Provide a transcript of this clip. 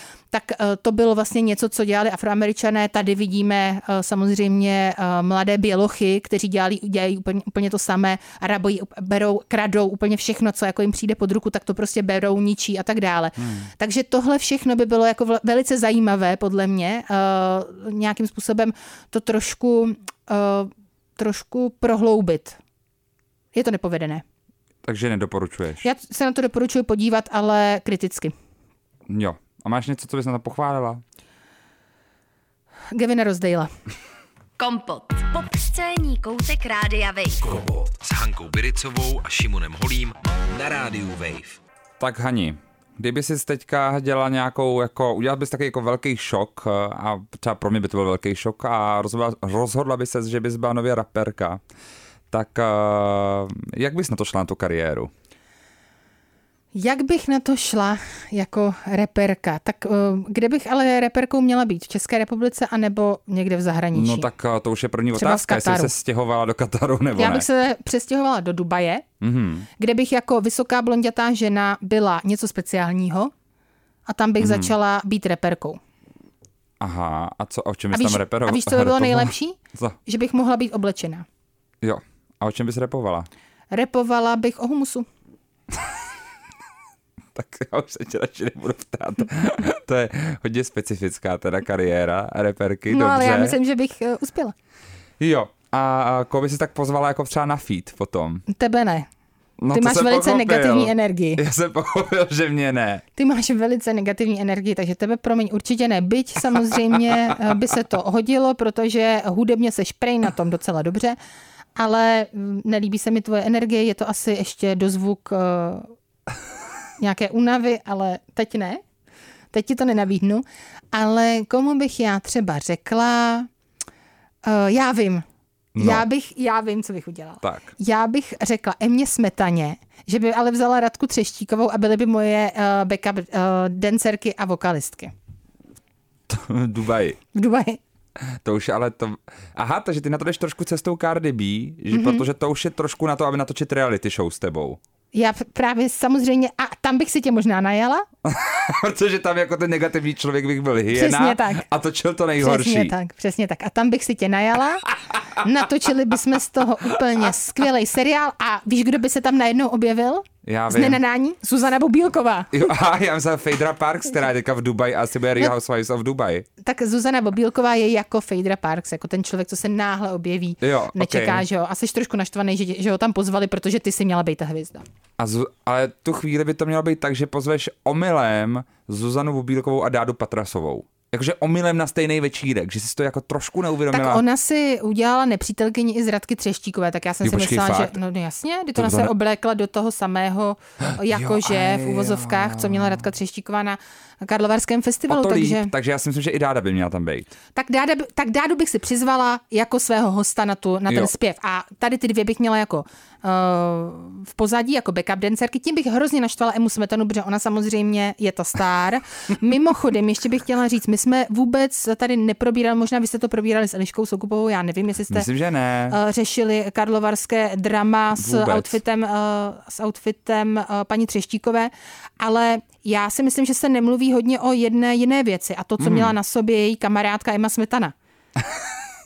tak eh, to bylo vlastně něco, co dělali afroameričané. Tady vidíme eh, samozřejmě eh, mladé bělochy, kteří dělali, dělají úplně, úplně to samé, rabojí, berou, kradou úplně všechno, co jako jim přijde pod ruku, tak to prostě berou, ničí a tak dále. Hmm. Takže tohle všechno by bylo jako velice zajímavé podle mě. Nějakým způsobem to trošku, trošku prohloubit. Je to nepovedené. Takže nedoporučuješ? Já se na to doporučuji podívat, ale kriticky. Jo, a máš něco, co bys na to pochválila? Gavina Rozdejla. Kompot. Pop scéní koutek Rádia Wave. Kompot s Hankou Biricovou a Šimonem Holím na Rádiu Wave. Tak Hani, kdyby jsi teďka dělala nějakou, jako, udělal bys taky jako velký šok eh, a třeba pro mě by to byl velký šok a rozhodla, rozhodla by se, že bys byla nově raperka, tak uh, jak bys na to šla na tu kariéru? Jak bych na to šla jako reperka? Tak uh, kde bych ale reperkou měla být? V České republice anebo někde v zahraničí? No tak uh, to už je první Třeba otázka, jestli se stěhovala do Kataru nebo Já ne. bych se přestěhovala do Dubaje, Mhm. kde bych jako vysoká blondětá žena byla něco speciálního a tam bych začala být reperkou. Aha, a co, o čem A bys tam reperovala? a víš, co by bylo nejlepší? Co? Že bych mohla být oblečena. Jo, a o čem bys repovala? Repovala bych o humusu. Tak já už se tě radši nebudu ptát. to je hodně specifická teda kariéra reperky, No dobře. ale já myslím, že bych uh, uspěla. Jo, a koho by si tak pozvala jako třeba na feed potom? Tebe ne. No, Ty máš velice pochopil. negativní energii. Já jsem pochopil, že mě ne. Ty máš velice negativní energii, takže tebe promiň určitě ne. Byť samozřejmě eh, by se to hodilo, protože hudebně se šprej na tom docela dobře, ale mm, nelíbí se mi tvoje energie, je to asi ještě dozvuk uh, nějaké únavy, ale teď ne. Teď ti to nenabídnu. Ale komu bych já třeba řekla, uh, já vím. No. Já, bych, já vím, co bych udělala. Tak. Já bych řekla Emě Smetaně, že by ale vzala Radku Třeštíkovou a byly by moje uh, backup uh, dancerky a vokalistky. Dubaji. V Dubaji. To už je ale to... Aha, takže ty na to jdeš trošku cestou Cardi B, že Mhm. protože to už je trošku na to, aby natočit reality show s tebou. Já právě samozřejmě, a tam bych si tě možná najala. protože tam jako ten negativní člověk bych byl hyena Přesně tak. a točil to nejhorší. Přesně tak, přesně tak. A tam bych si tě najala. Natočili bychom z toho úplně skvělý seriál. A víš, kdo by se tam najednou objevil? Já vím. nenadání? Zuzana Bobílková. Jo, aha, já myslím Phaedra Parks, která je teďka v Dubaji a asi bude Real No. Housewives of Dubai. Tak Zuzana Bobílková je jako Phaedra Parks, jako ten člověk, co se náhle objeví. Jo, Nečeká, okej. že jo. A jsi trošku naštvaný, že, že ho tam pozvali, protože ty si měla být ta hvězda. A zu, ale tu chvíli by to mělo být tak, že pozveš omylem Zuzanu Bobílkovou a Dádu Patrasovou. Jakože omylem na stejný večírek, že jsi to jako trošku neuvědomila. Tak ona si udělala nepřítelkyni i z Radky Třeštíkové, tak já jsem Jo, si počkej, myslela, fakt? že no jasně, kdy To ona se oblékla do toho samého, jakože v uvozovkách, jo. co měla Radka Třeštíková na Karlovarském o festivalu, to takže líp, takže já si myslím, že i Dáda by měla tam být. tak, Dáda, by- tak Dádu bych si přizvala jako svého hosta na, tu, na ten Jo. zpěv a tady ty dvě bych měla jako uh, v pozadí, jako backup dancerky, tím bych hrozně naštvala Emu Smetanu, protože ona samozřejmě je ta star. Mimochodem, ještě bych chtěla říct, my jsme vůbec tady neprobírali, možná byste to probírali s Eliškou Soukupovou, já nevím, jestli jste Myslím, že ne. uh, řešili karlovarské drama s Vůbec. outfitem, uh, s outfitem uh, paní Třeštíkové, ale já si myslím, že se nemluví hodně o jedné jiné věci a to, co Hmm. měla na sobě její kamarádka Emma Smetana.